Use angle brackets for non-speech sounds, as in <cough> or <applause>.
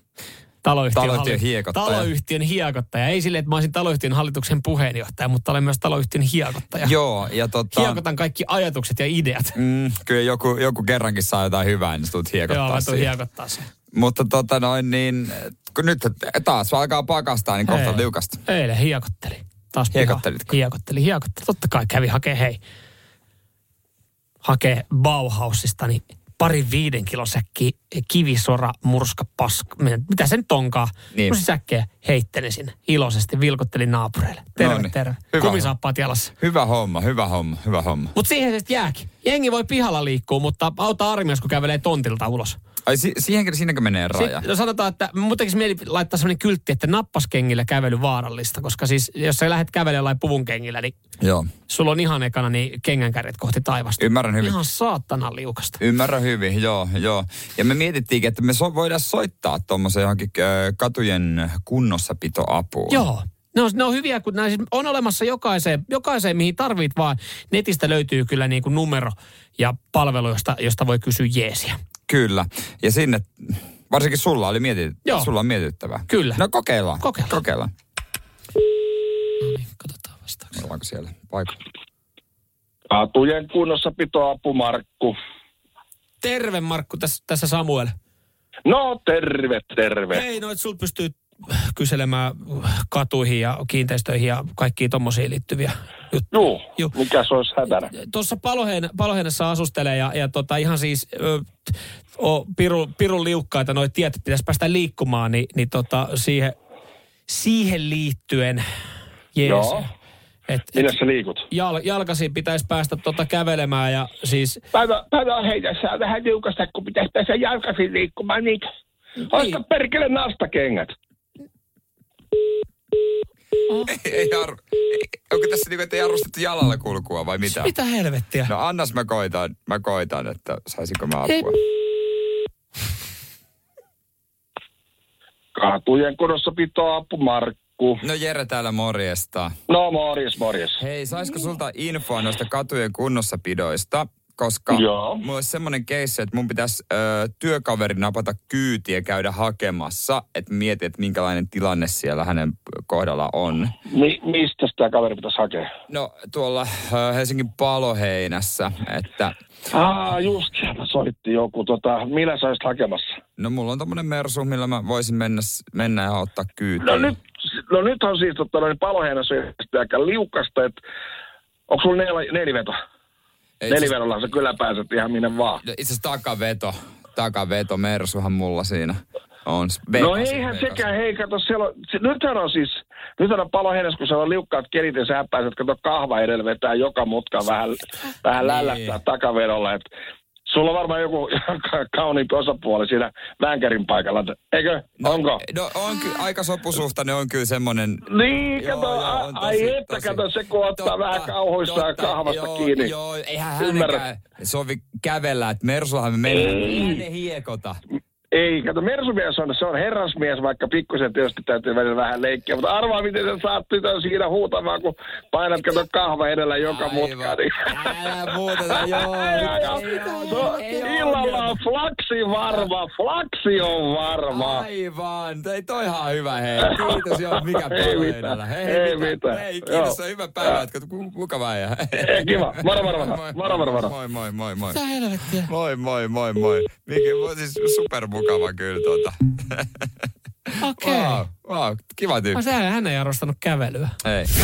Taloyhtiön, Taloyhtiön halli- hiekottaja. Taloyhtiön hiekottaja. Ei silleen, että mä olisin taloyhtiön hallituksen puheenjohtaja, mutta olen myös taloyhtiön hiekottaja. Joo, ja tota... Hiekotan kaikki ajatukset ja ideat. Mm, kyllä joku, joku kerrankin saa jotain hyvää, niin sä tulet Joo, hiekottaa mä tuun siihen. hiekottaa sen. Mutta tota noin, niin kun nyt taas alkaa pakastaa, niin kohta Hei. liukasta. Eilen hiekotteli. Taas piha. Hiekottelitko? Hiekotteli, hiekotteli. Totta kai kävi hakee, hei. Hakee Bauhausista, niin pari viiden kilon säkki kivisora, murska, paska. Mitä se nyt onkaan? Niin. Niin. säkkejä heittelin sinne iloisesti, vilkuttelin naapureille. Terve, Noniin. terve. No niin. Hyvä Kumisaappaat jalassa. Hyvä homma, hyvä homma, hyvä homma. Mutta siihen se sitten jääkin. Jengi voi pihalla liikkua, mutta auta armias, kun kävelee tontilta ulos. Ai si- siihenkin, siinäkö menee raja? Sitten, no sanotaan, että mun tekisi mieli laittaa sellainen kyltti, että nappaskengillä kävely vaarallista, koska siis jos sä lähdet kävelemään lai puvun kengillä, niin Joo, sulla on ihan ekana niin kengänkärjet kohti taivasta. ymmärrän hyvin. Ihan saatana liukasta. Ymmärrän hyvin, joo, joo. Ja me mietittiinkin, että me so- voidaan soittaa tuommoisen johonkin ö, katujen kunnossapitoapuun. Joo. Ne on, ne on hyviä, kun nämä siis on olemassa jokaiseen, jokaiseen, mihin tarvit vaan. Netistä löytyy kyllä niin kuin numero ja palvelu, josta, josta voi kysyä jeesiä. Kyllä. Ja sinne, varsinkin sulla oli mietit- Joo. sulla on mietittävää. Kyllä. No kokeillaan. Kokeillaan. Kokeillaan. No niin, katsotaan vastaaksi. Ollaanko siellä paikalla? Katujen kunnossapitoapu Markku. Terve Markku, tässä, tässä Samuel. No terve, terve. Ei, no et sul pystyy kyselemään katuihin ja kiinteistöihin ja kaikkiin tommosiin liittyviä juttuja. Juu, Juu. mikä se olisi hätänä? Tuossa Paloheen, Paloheenassa asustelee ja, ja tota ihan siis ö, t- o, piru, pirun liukkaita noi tiet, pitäisi päästä liikkumaan, niin, niin tota, siihen, siihen liittyen jees. Joo. Et, Minne et, sä liikut? jal, jalkaisin pitäisi päästä tota kävelemään ja siis Päivä, päivä on heitä, sä vähän liukasta, kun pitäisi päästä jalkaisin liikkumaan niitä. Osta Niin. perkele nastakengät. Ei, ei arv... ei- Onko tässä niinku, että ei arvostettu jalalla kulkua vai mitä? mitä helvettiä? No annas mä koitan, mä koitan, että saisinko mä apua. Katujen kunnossapitoapu Markku. No Jere täällä morjesta. No morjes, morjes. Hei, saisiko Niin. sulta infoa noista katujen kunnossapidoista? Koska Joo. mulla olisi semmoinen keissi, että mun pitäisi ö, työkaveri napata kyytiä käydä hakemassa, että mietit, että minkälainen tilanne siellä hänen kohdalla on. Mi- mistä sitä kaveri pitäisi hakea? No tuolla ö, Helsingin paloheinässä, että Aa, just sieltä soitti joku. Tota, millä sä olisit hakemassa? no mulla on tommonen mersu, millä mä voisin mennä, s- mennä ja ottaa kyytiä. No nyt, no nyt on siis tota, noin paloheinässä on aika liukasta, että onko sulla nel, neliveto? Ei, itse asiassa- Nelivedolla sä kyllä pääset ihan minne vaan. no, itse asiassa takaveto, takaveto, mersuhan mulla siinä on. No Vegasin, eihän Vegasin. sekään, hei kato, siellä on, se, nythän on siis, nythän on paloheinässä, kun siellä on liukkaat kelit ja sä pääset, kato kahva edellä vetää joka mutka vähän, Niin. vähän lällättää takavedolla, että Sulla on varmaan joku <laughs> ka- kauniimpi osapuoli siinä vänkärin paikalla, eikö? Onko? No on ky- aika sopusuhtainen on kyllä semmonen... Niin, Joo, kato, joo, a- on ai tosi, että, tosi. kato, se kun ottaa Totta, vähän kauhuissaan totta, kahvasta joo, kiinni. Joo, eihän Ymmärrät. hänenkään sovi kävellä, että Mersuhan me mennään. niin Eihän ne hiekota. Ei, kato, mersumies on, se on herrasmies, vaikka pikkusen tietysti täytyy välillä vähän leikkiä, mutta arvaa, miten sä saat tytön siinä huutamaan, kun painat, kato, kahva edellä joka Aivan. mutkaa. Niin. Älä muuteta, <laughs> joo. Joo, joo. Ei ole- Se on- ei ole No, Illalla ongelma. on flaksi varma, flaksi on varma. Aivan. Ei toihan on hyvä, hei. Kiitos, joo, mikä Ei paljon mitään. edellä. Ei mitään. Hei, Joo. kiitos, on hyvä päivä, että mukavaa ja... Ei, Eh, kiva. Moro, moro, moro. Moi, Moro, moro, moro. Moi, moi, moi, moi. Mitä helvettiä? Moi, moi, moi, moi. Mikä, moi, siis supermukava kyllä tota. Okei. Okay. Wow, wow, kiva tyyppi. Hän ei arvostanut kävelyä. Hei.